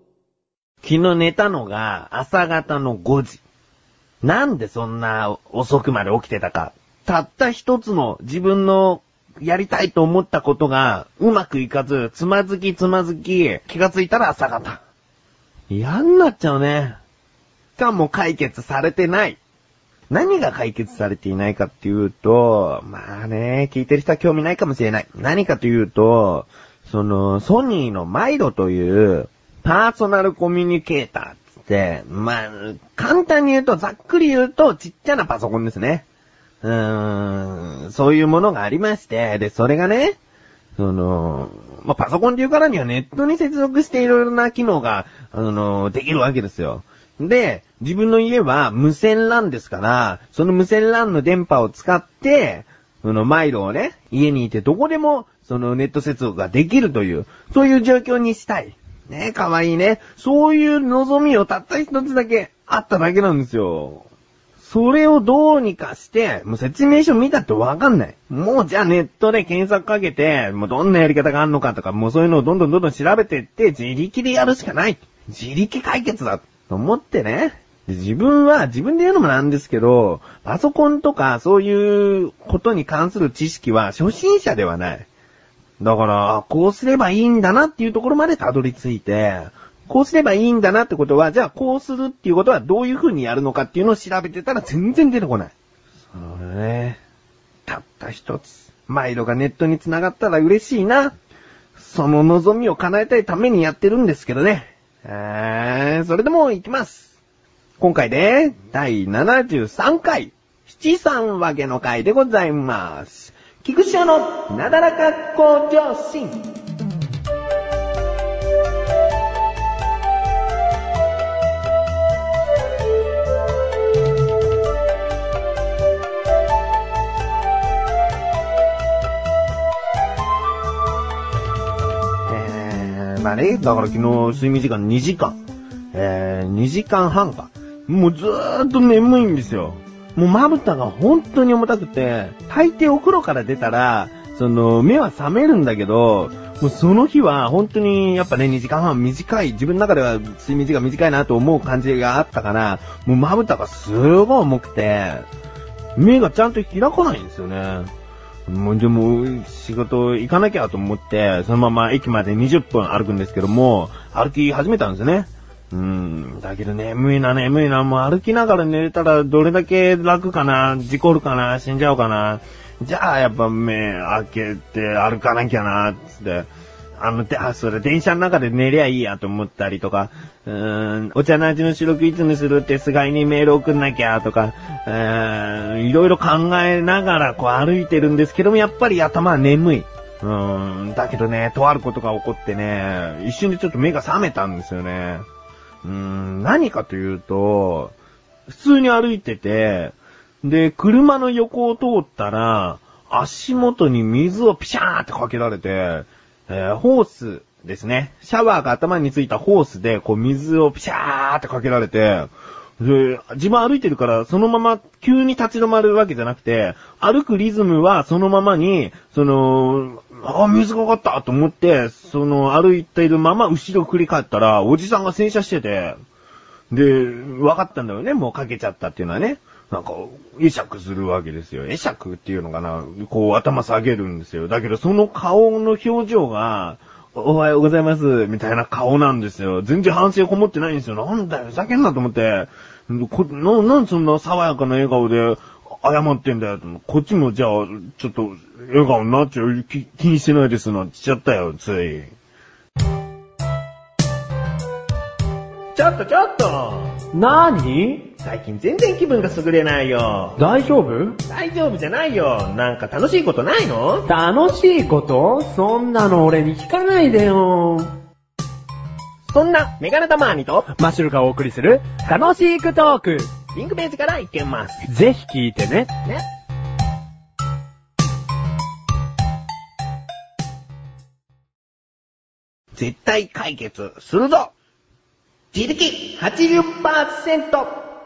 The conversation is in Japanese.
昨日寝たのが朝方の5時。なんでそんな遅くまで起きてたか。たった一つの自分のやりたいと思ったことがうまくいかず、つまずきつまずき、気がついたら朝方。嫌になっちゃうね。しかも解決されてない。何が解決されていないかっていうと、まあね、聞いてる人は興味ないかもしれない。何かというと、その、ソニーのマイロというパーソナルコミュニケーターっつって、まあ、簡単に言うと、ざっくり言うと、ちっちゃなパソコンですね。うーん、そういうものがありまして、で、それがね、その、まあ、パソコンっていうからにはネットに接続していろいろな機能が、あの、できるわけですよ。で、自分の家は無線 LAN ですから、その無線 LAN の電波を使って、そのマイルをね、家にいてどこでも、そのネット接続ができるという、そういう状況にしたい。ねえかわいいね。そういう望みをたった一つだけあっただけなんですよ。それをどうにかして、もう説明書見たってわかんない。もうじゃあネットで検索かけて、もうどんなやり方があるのかとか、もうそういうのをどんどんどんどん調べてって、自力でやるしかない。自力解決だ。と思ってね。自分は、自分で言うのもなんですけど、パソコンとかそういうことに関する知識は初心者ではない。だから、こうすればいいんだなっていうところまでたどり着いて、こうすればいいんだなってことは、じゃあこうするっていうことはどういう風にやるのかっていうのを調べてたら全然出てこない。そうね。たった一つ。マイロがネットに繋がったら嬉しいな。その望みを叶えたいためにやってるんですけどね。えー、それでも行きます。今回で、第73回、七三分けの回でございます。菊池のなだらか向上心。まあね、だから昨日睡眠時間2時間。えー、2時間半か。もうずーっと眠いんですよ。もうまぶたが本当に重たくて、大抵お風呂から出たら、その、目は覚めるんだけど、もうその日は本当にやっぱね、2時間半短い、自分の中では睡眠時間短いなと思う感じがあったから、もうまぶたがすごい重くて、目がちゃんと開かないんですよね。もうでも、仕事行かなきゃと思って、そのまま駅まで20分歩くんですけども、歩き始めたんですよね。うん、だけど眠いな眠いな、もう歩きながら寝れたらどれだけ楽かな、事故るかな、死んじゃうかな。じゃあやっぱ目開けて歩かなきゃな、つって。あの、あ、それ電車の中で寝りゃいいやと思ったりとか、うーん、お茶の味の収録いつにするって菅井にメール送んなきゃとか、うーん、いろいろ考えながらこう歩いてるんですけども、やっぱり頭は眠い。うーん、だけどね、とあることが起こってね、一瞬でちょっと目が覚めたんですよね。うーん、何かというと、普通に歩いてて、で、車の横を通ったら、足元に水をピシャーってかけられて、えー、ホースですね。シャワーが頭についたホースで、こう水をピシャーってかけられて、で、自分歩いてるから、そのまま急に立ち止まるわけじゃなくて、歩くリズムはそのままに、その、あ、水がかったと思って、その歩いているまま後ろ振り返ったら、おじさんが洗車してて、で、分かったんだよね、もうかけちゃったっていうのはね。なんか、会釈するわけですよ。会釈っていうのかなこう頭下げるんですよ。だけどその顔の表情が、おはようございます、みたいな顔なんですよ。全然反省こもってないんですよ。なんだよ、ふざけんなと思って。こな、なんそんな爽やかな笑顔で謝ってんだよ。こっちもじゃあ、ちょっと、笑顔になっちゃう。気気にしてないですなんて言っちゃったよ、つい。ちょっとちょっとなーに最近全然気分が優れないよ。大丈夫？大丈夫じゃないよ。なんか楽しいことないの？楽しいこと？そんなの俺に聞かないでよ。そんな、メガネタマーニと、マッシュルがお送りする、楽しくトーク。リンクページから行けます。ぜひ聞いてね。ね。絶対解決するぞ自力80%